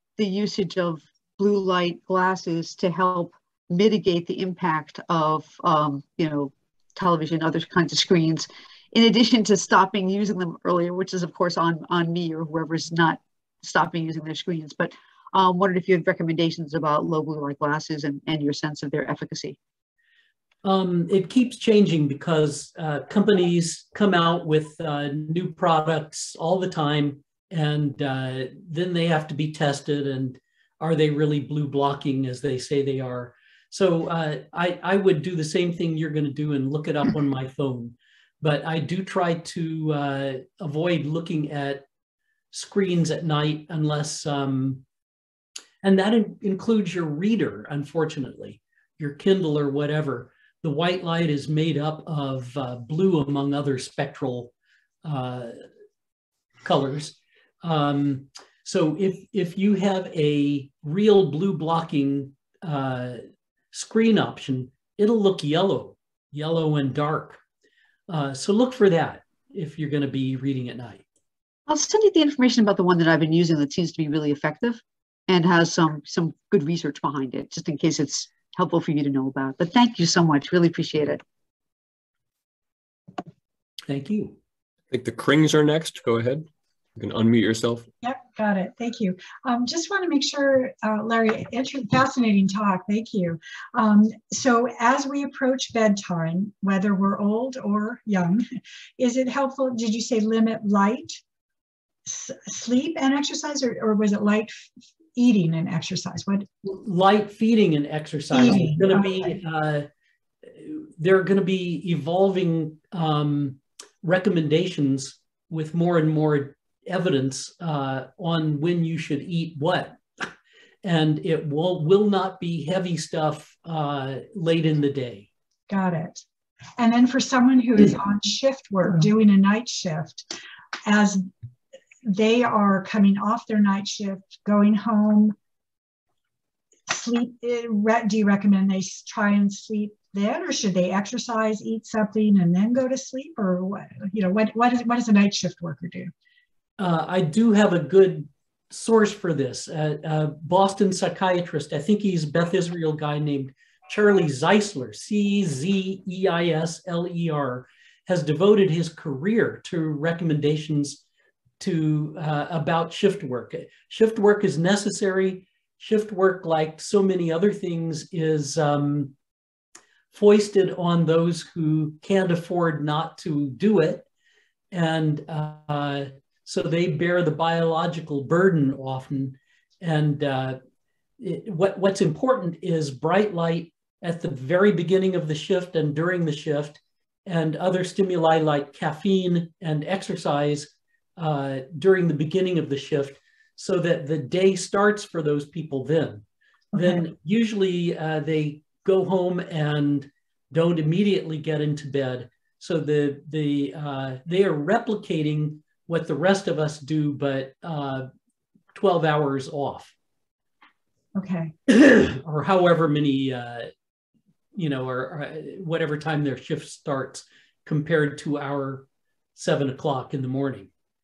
the usage of blue light glasses to help mitigate the impact of, um, you know, television, other kinds of screens, in addition to stopping using them earlier, which is of course on, on me or whoever's not stopping using their screens. But um, wondered if you had recommendations about low blue light glasses and, and your sense of their efficacy. Um, it keeps changing because uh, companies come out with uh, new products all the time, and uh, then they have to be tested. And are they really blue blocking as they say they are? So uh, I, I would do the same thing you're going to do and look it up on my phone. But I do try to uh, avoid looking at screens at night unless, um, and that in includes your reader, unfortunately, your Kindle or whatever the white light is made up of uh, blue, among other spectral uh, colors. Um, so if, if you have a real blue blocking uh, screen option, it'll look yellow, yellow and dark. Uh, so look for that if you're going to be reading at night. I'll send you the information about the one that I've been using that seems to be really effective and has some some good research behind it, just in case it's helpful for you to know about. But thank you so much. Really appreciate it. Thank you. I think the Krings are next. Go ahead. You can unmute yourself. Yep, got it. Thank you. Um, just want to make sure, uh, Larry, fascinating talk. Thank you. Um, so as we approach bedtime, whether we're old or young, is it helpful, did you say limit light, sleep and exercise, or, or was it light eating and exercise? What light feeding and exercise eating. going to okay. be uh, there are going to be evolving um, recommendations with more and more evidence uh, on when you should eat what and it will will not be heavy stuff uh, late in the day got it and then for someone who is on shift work doing a night shift as they are coming off their night shift, going home. Sleep, eh, do you recommend they try and sleep then, or should they exercise, eat something, and then go to sleep? Or what, you know, what, what, is, what does a night shift worker do? Uh, I do have a good source for this. Uh, a Boston psychiatrist, I think he's Beth Israel guy named Charlie Czeisler, C Z E I S L E R, has devoted his career to recommendations to uh, about shift work. Shift work is necessary. Shift work, like so many other things, is um, foisted on those who can't afford not to do it. And uh, so they bear the biological burden often. And uh, it, what, what's important is bright light at the very beginning of the shift and during the shift, and other stimuli like caffeine and exercise uh, during the beginning of the shift so that the day starts for those people then. Okay. Then usually uh, they go home and don't immediately get into bed. So the, the, uh, they are replicating what the rest of us do, but uh, 12 hours off. Okay. or however many, uh, you know, or, or whatever time their shift starts compared to our seven o'clock in the morning.